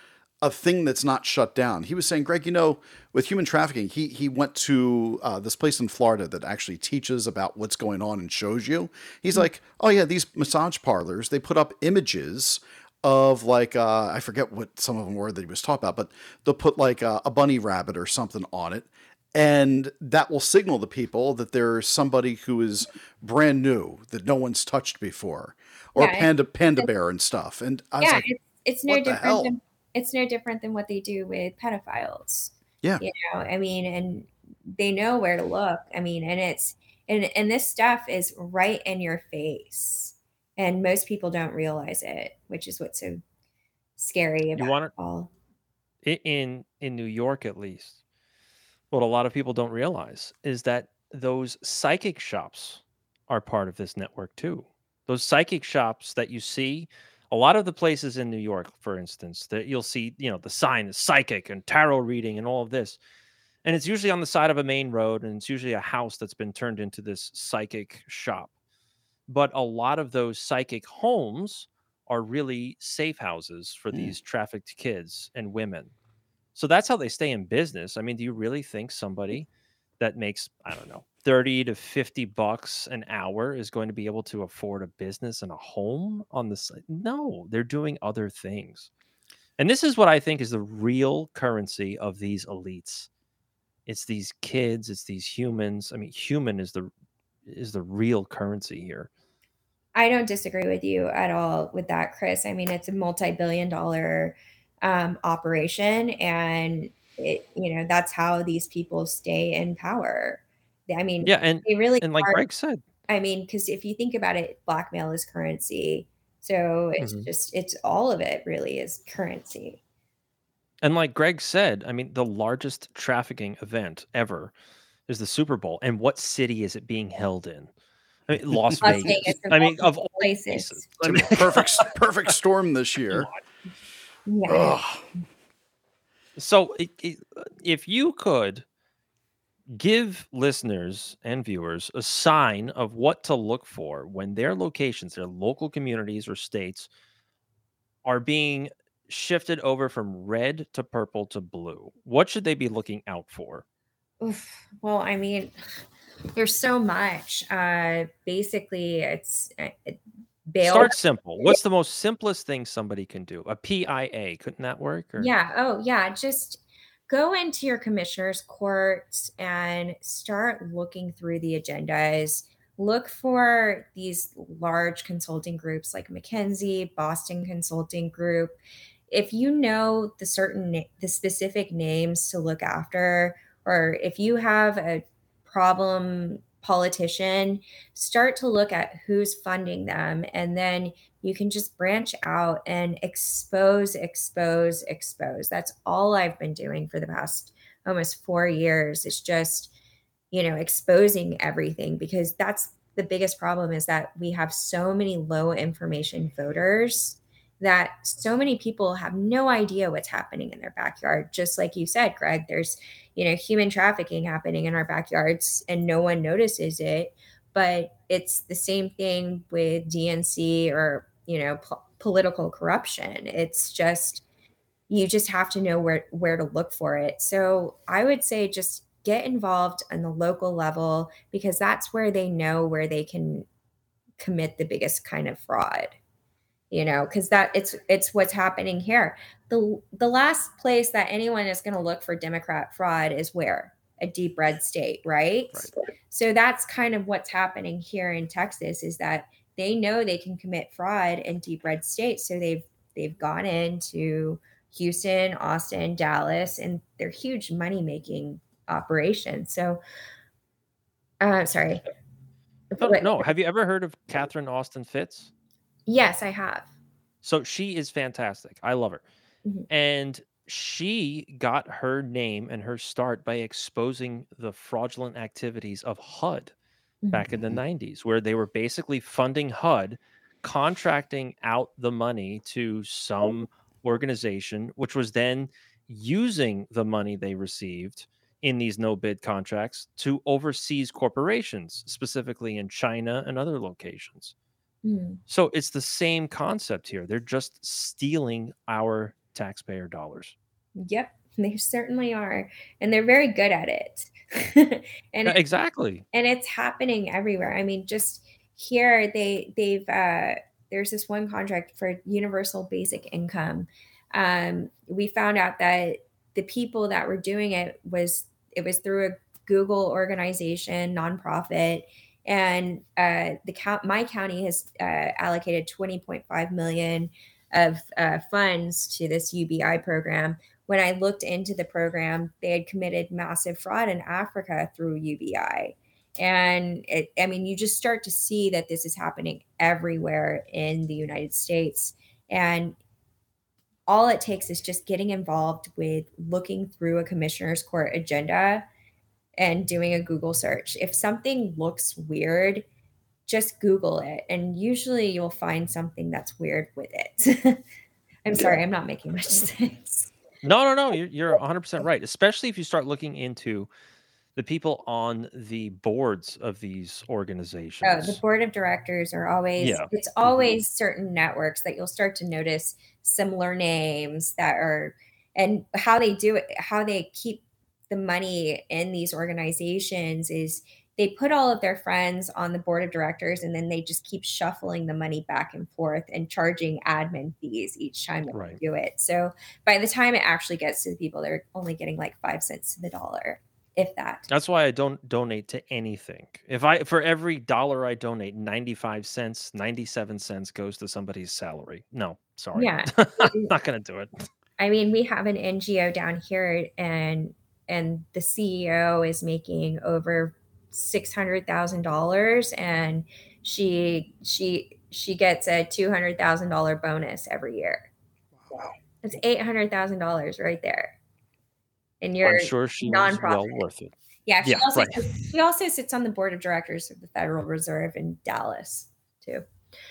a thing that's not shut down. He was saying, Greg, you know, with human trafficking, he he went to uh, this place in Florida that actually teaches about what's going on and shows you. He's like, oh yeah, these massage parlors they put up images of like uh, I forget what some of them were that he was talking about, but they'll put like a, a bunny rabbit or something on it, and that will signal to people that there's somebody who is brand new that no one's touched before, or Yeah, panda panda bear and stuff. And I was yeah, like, it's it's no what the different hell? than it's no different than what they do with pedophiles. Yeah. You know, I mean, and they know where to look. I mean, and it's and and this stuff is right in your face, and most people don't realize it, which is what's so scary You about want it all. in in New York at least. What a lot of people don't realize is that those psychic shops are part of this network too. Those psychic shops that you see, a lot of the places in New York, for instance, that you'll see, you know, the sign is psychic and tarot reading and all of this. And it's usually on the side of a main road and it's usually a house that's been turned into this psychic shop. But a lot of those psychic homes are really safe houses for Mm. these trafficked kids and women. So that's how they stay in business. I mean, do you really think mm. somebody that makes, I don't know, 30 to 50 bucks an hour is going to be able to afford a business and a home on the side? No, they're doing other things. And this is what I think is the real currency of these elites. It's these kids, it's these humans. I mean, human is the is the real currency here. I don't disagree with you at all with that, Chris. I mean, it's a multi-billion dollar um, operation, and it, you know, that's how these people stay in power. I mean, Yeah, and they really and like are. Greg said, I mean, because if you think about it, blackmail is currency. So it's Mhm. just, it's all of it really is currency. and like Greg said, I mean, the largest trafficking event ever is the Super Bowl. And what city is it being held in? I mean, Las Las Vegas. Vegas I mean, of all places. places. It's I a mean, perfect perfect storm this year. On. Yeah. Ugh. So, i- i- if you could give listeners and viewers a sign of what to look for when their locations, their local communities or states are being shifted over from red to purple to blue, what should they be looking out for? Oof. Well, I mean, there's so much. Uh, basically, it's uh, it- bail. Start simple. What's the most simplest thing somebody can do? A PIA, couldn't that work? Or Yeah. Oh, yeah. Just go into your commissioner's courts and start looking through the agendas. Look for these large consulting groups like McKinsey, Boston Consulting Group. If you know the certain the specific names to look after, or if you have a problem politician, start to look at who's funding them, and then you can just branch out and expose, expose, expose. That's all I've been doing for the past almost four years. It's just, you know, exposing everything because that's the biggest problem is that we have so many low information voters that so many people have no idea what's happening in their backyard. Just like you said, Greg, there's, you know, human trafficking happening in our backyards and no one notices it. But it's the same thing with DNC or you know po- political corruption it's just you just have to know where where to look for it so i would say just get involved on the local level because that's where they know where they can commit the biggest kind of fraud you know, because that it's it's what's happening here. The the last place that anyone is going to look for Democrat fraud is where a deep red state, right? right? So that's kind of what's happening here in Texas is that they know they can commit fraud in deep red states, so they've they've gone into Houston, Austin, Dallas, and they're huge money making operations. So, uh, sorry. Oh, no, have you ever heard of Catherine Austin Fitts? Yes, I have. So she is fantastic. I love her. Mm-hmm. And she got her name and her start by exposing the fraudulent activities of HUD mm-hmm. back in the 90s, mm-hmm. where they were basically funding HUD, contracting out the money to some organization, which was then using the money they received in these no bid contracts to overseas corporations, specifically in China and other locations. Mm. So it's the same concept here. They're just stealing our taxpayer dollars. Yep, they certainly are. And they're very good at it. and exactly. And it's happening everywhere. I mean, just here they they've uh there's this one contract for universal basic income. Um, we found out that the people that were doing it was it was through a Google organization, nonprofit, and uh, the count, my county has uh, allocated 20.5 million of uh, funds to this UBI program. When I looked into the program, they had committed massive fraud in Africa through UBI. And it, I mean, you just start to see that this is happening everywhere in the United States. And all it takes is just getting involved with looking through a commissioner's court agenda and doing a Google search. If something looks weird, just Google it, and usually you'll find something that's weird with it. I'm sorry, I'm not making much sense. No, no, no. You're, you're 100% right, especially if you start looking into the people on the boards of these organizations. Oh, the board of directors are always, yeah. it's mm-hmm. always mm-hmm. certain networks that you'll start to notice similar names that are, and how they do it, how they keep the money in these organizations is they put all of their friends on the board of directors and then they just keep shuffling the money back and forth and charging admin fees each time that right. they do it. So by the time it actually gets to the people, they're only getting like five cents to the dollar, if that. That's why I don't donate to anything. If I for every dollar I donate, 95 cents, 97 cents goes to somebody's salary. No, sorry. Yeah. I'm not gonna do it. I mean, we have an NGO down here and and the CEO is making over six hundred thousand dollars, and she she she gets a two hundred thousand dollar bonus every year. Wow, that's eight hundred thousand dollars right there. And you're I'm sure she's well worth it. Yeah, she yeah, also right. she also sits on the board of directors of the Federal Reserve in Dallas too,